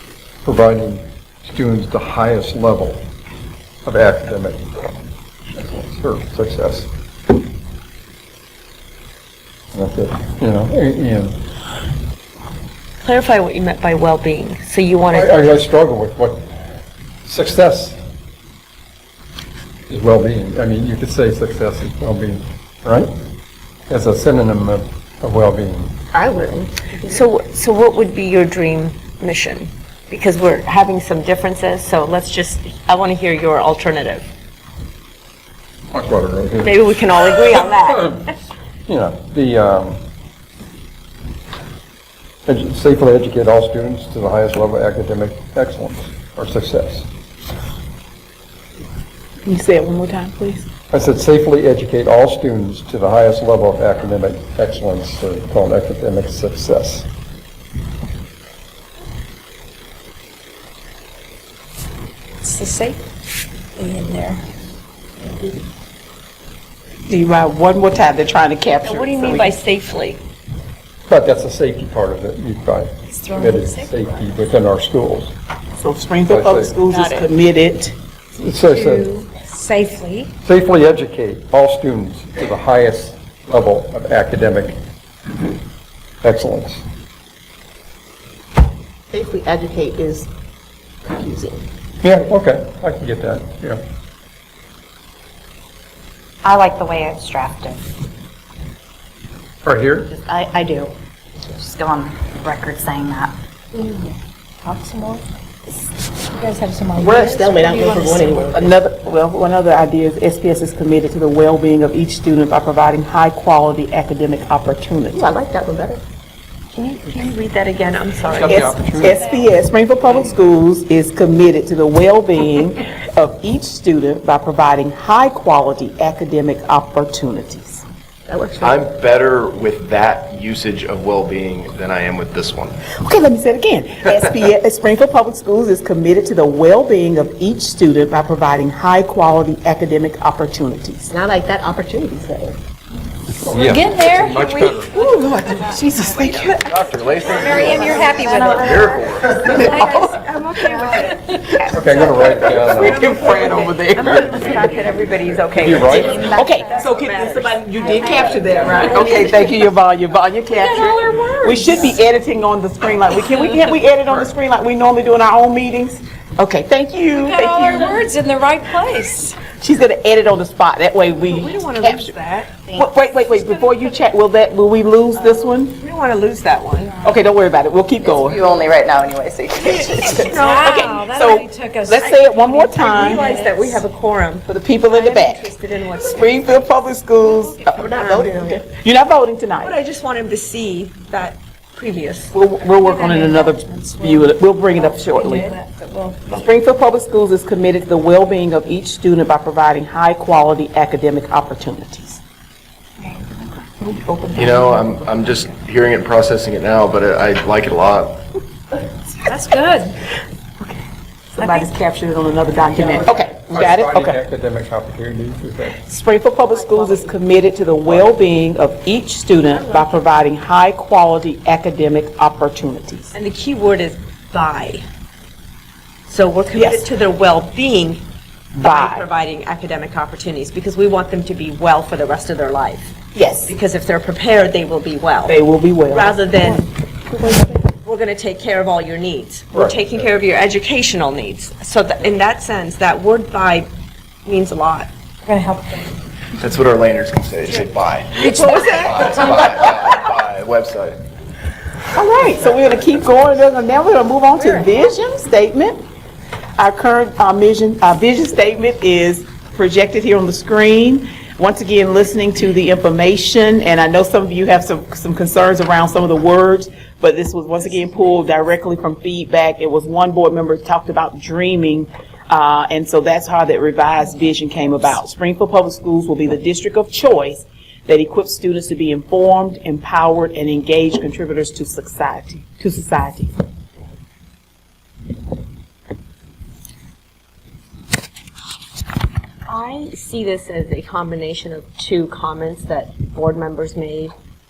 providing students the highest level of academic excellence or success. And that's it, You know, and- and Clarify what you meant by well-being. So you wanted, I, I- I struggle with what success is well-being. I mean, you could say success is well-being, right? As a synonym of, of well-being. I would. So, so what would be your dream mission? Because we're having some differences, so let's just, I want to hear your alternative. Talk about it right here. Maybe we can all agree on that. You know, the, um, edu- safely educate all students to the highest level of academic excellence or success. Can you say it one more time, please? I said safely educate all students to the highest level of academic excellence, or called academic success. It's the safe thing in there. Do you mind one more time? They're trying to capture. What do it, you so mean we- by safely? But that's the safety part of it. You've got It's thrown in committed safety. safety within our schools. So Springfield Public Schools is Got it. committed. It says that To safely safely educate all students to the highest level of academic excellence. Safely educate is confusing. Yeah, okay, I can get that, yeah. I like the way it's drafted. Right here? Just- I, I do. Just go on record saying that. talk some more. You guys have some ideas? We're at stalemate, I Do don't think we're you want to going say- anywhere. Another, well, one other idea is SPS is committed to the well-being of each student by providing high-quality academic opportunities. Ooh, I like that one better. Can you, can you read that again? I'm sorry. Got the opportunity. SPS, Springfield Public Schools, is committed to the well-being of each student by providing high-quality academic opportunities. That works for me. I'm better with that usage of well-being than I am with this one. Okay, let me say it again. SPS, Springfield Public Schools is committed to the well-being of each student by providing high-quality academic opportunities. And I like that opportunities better. Yeah. Get there. Much better. Ooh, Lord, Jesus, thank you. Dr. Latham, Miriam, you're happy with it. miracle worker. Okay, I'm gonna write it down. Freaking Fran over there. Everybody's okay. You're right. Okay, so can, did somebody, you did capture that, right? Okay, thank you, Yvonne, Yvonne, you captured. We should be editing on the screen like, we can, we, can't we edit on the screen like we normally do in our own meetings? Okay, thank you, Got all our thank you. words in the right place. She's gonna edit on the spot, that way we capture. We don't wanna lose that. Wait, wait, wait, before you check, will that, will we lose this one? We don't want to lose that one. Okay, don't worry about it. We'll keep going. You only right now anyway, so you can. Wow, that So already took us. let's say it one more time Realize that we have a quorum. for the people in the back. Interested in what's. Springfield Public Schools. Oh, We're not voting. okay. You're not Um, voting But tonight. I just want him to see that previous. We'll, we'll work on it in another view. of it. We'll bring it up shortly. Springfield Public Schools is committed to the well-being of each student by providing high-quality academic opportunities. You know, I'm, I'm just hearing it and processing it now, but I I like it a lot. That's good. Somebody's captured it on another document. Okay, we got it? Providing Okay. Academic opportunities, is that? Springfield Public Schools is committed to the well-being of each student by providing high-quality academic opportunities. And the key word is by. So we're Yes. committed to their well-being by By, providing academic opportunities, because we want them to be well for the rest of their life. yes, Because if they're prepared, they will be well. they will be well. Rather than, we're going to take care of all your needs. We're Right. taking care of your educational needs. So tha- in that sense, that word by means a lot. We're gonna help That's what our Landers can say, say bye. Bye, bye, bye, bye, website. All right, so we're going to keep going, We're gonna- now we're going to move on to vision statement. Our current, uh vision, our vision statement is projected here on the screen. Once again, listening to the information, and I know some of you have some, some concerns around some of the words, but this was once again pulled directly from feedback. It was one board member talked about dreaming, uh, and so that's how that revised vision came about. Springfield Public Schools will be the district of choice that equips students to be informed, empowered, and engaged contributors to society, to society. I see this as a combination of two comments that board members made.